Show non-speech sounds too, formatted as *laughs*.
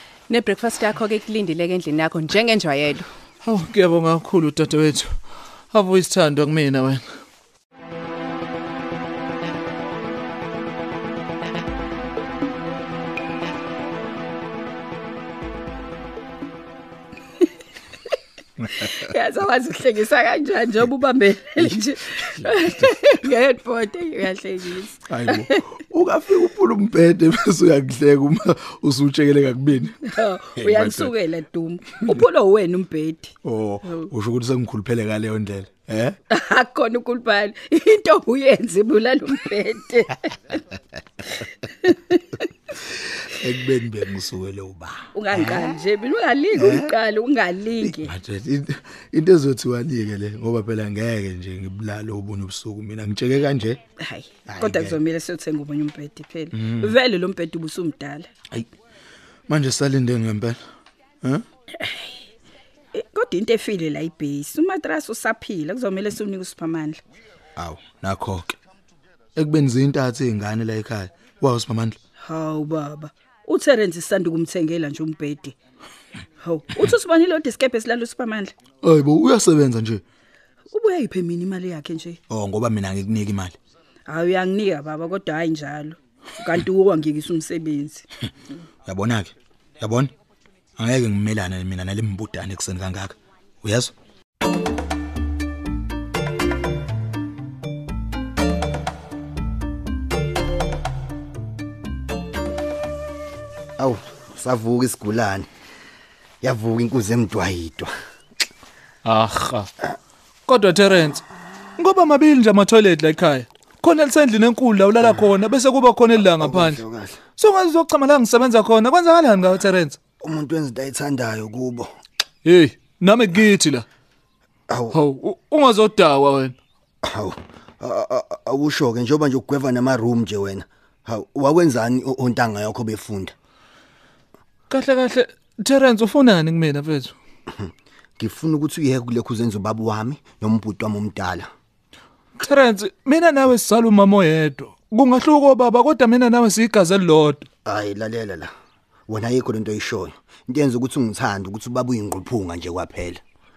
Ne-breakfast yakho ke kulindileke endlini yakho njengenjwayelo. Hawu, ngiyabonga kakhulu dadewethu. Avuya isithando kumina wena. uyazawazi uhlengisa kanjani njengoba ubambelele nje nge-headboard uyahlengisa Hayibo. Ukafika uphula umbhede bese uyakuhleka uma usutshekeleka kubini. Ha, uyanisukela duma uphulwe uwena *laughs* umbhedi Oh, usho ukuthi sengikhuluphele ka leyo ndlela. Eh? akukhona ukulibali into uyenze bulala umbhede Ekubeni bengisukele uba. ungangiqali nje mina ungalingi ungiqale ungalingi Manje into- into ezothiwa nike le ngoba phela ngeke nje ngibulale obunye ubusuku mina ngitsheke kanje. hayi Hayi, kodwa ngeke. kuzomele siyothenga omunye umbhedi phela vele lo mbhedi ubusumdala Hayi. Manje salindeni ngempela. Eh? Eh, kodwa into efile la ibhesi umatrasi usaphila kuzomele siwunike usiphamandla Awu, nakho ke. Ekubeni zintathe izingane la ekhaya. Wawu sibamandla. hawu baba uterence isanda ukumthengela nje umbhedi hawu uthi usibonile odwa isikebhe silala usiphamandla Hayibo, uyasebenza nje. ubuya yiphe mina imali yakhe nje Oh, ngoba mina ngikunike imali. hayi uyanginika baba kodwa hayi njalo kanti uwangikisa umsebenzi Uyabona ke? Uyabona? Angeke ngimelane mina nalimbudane ekseni kangaka. Uyezwa? Awu, savuka isigulane. Yavuka inkunzi emdwayidwa. Aha. Kodwa Terence, ngoba mabili nje ama toilet la ekhaya. Khona lisendlini enkulu la ulala khona bese kuba khona elanga phandle. Kahle. So ngazi uzochama la ngisebenza khona. Kwenzakalani ngawe Terence? Umuntu wenza into ayithandayo kubo. Hey, nami ngithi la. Awu, Hawu, u- ungazodawa wena. awu. A- a- a- Awusho ke njengoba nje ugweva nama room nje wena. Hawu, wakwenzani o- ontanga yakho befunda? Kahle kahle Terence ufunani kumina mfethu? Ngifuna ukuthi uyeke kulekho uzenza ubaba wami nombhuti wami omdala. Terence, mina nawe sizala umama oyedwa. Kungahluka obaba kodwa mina nawe siyigazi elilodwa. Hayi lalela la. Wona ayikho lento oyishoyo. Into yenza ukuthi ungithande ukuthi ubaba uyingqophunga nje kwaphela.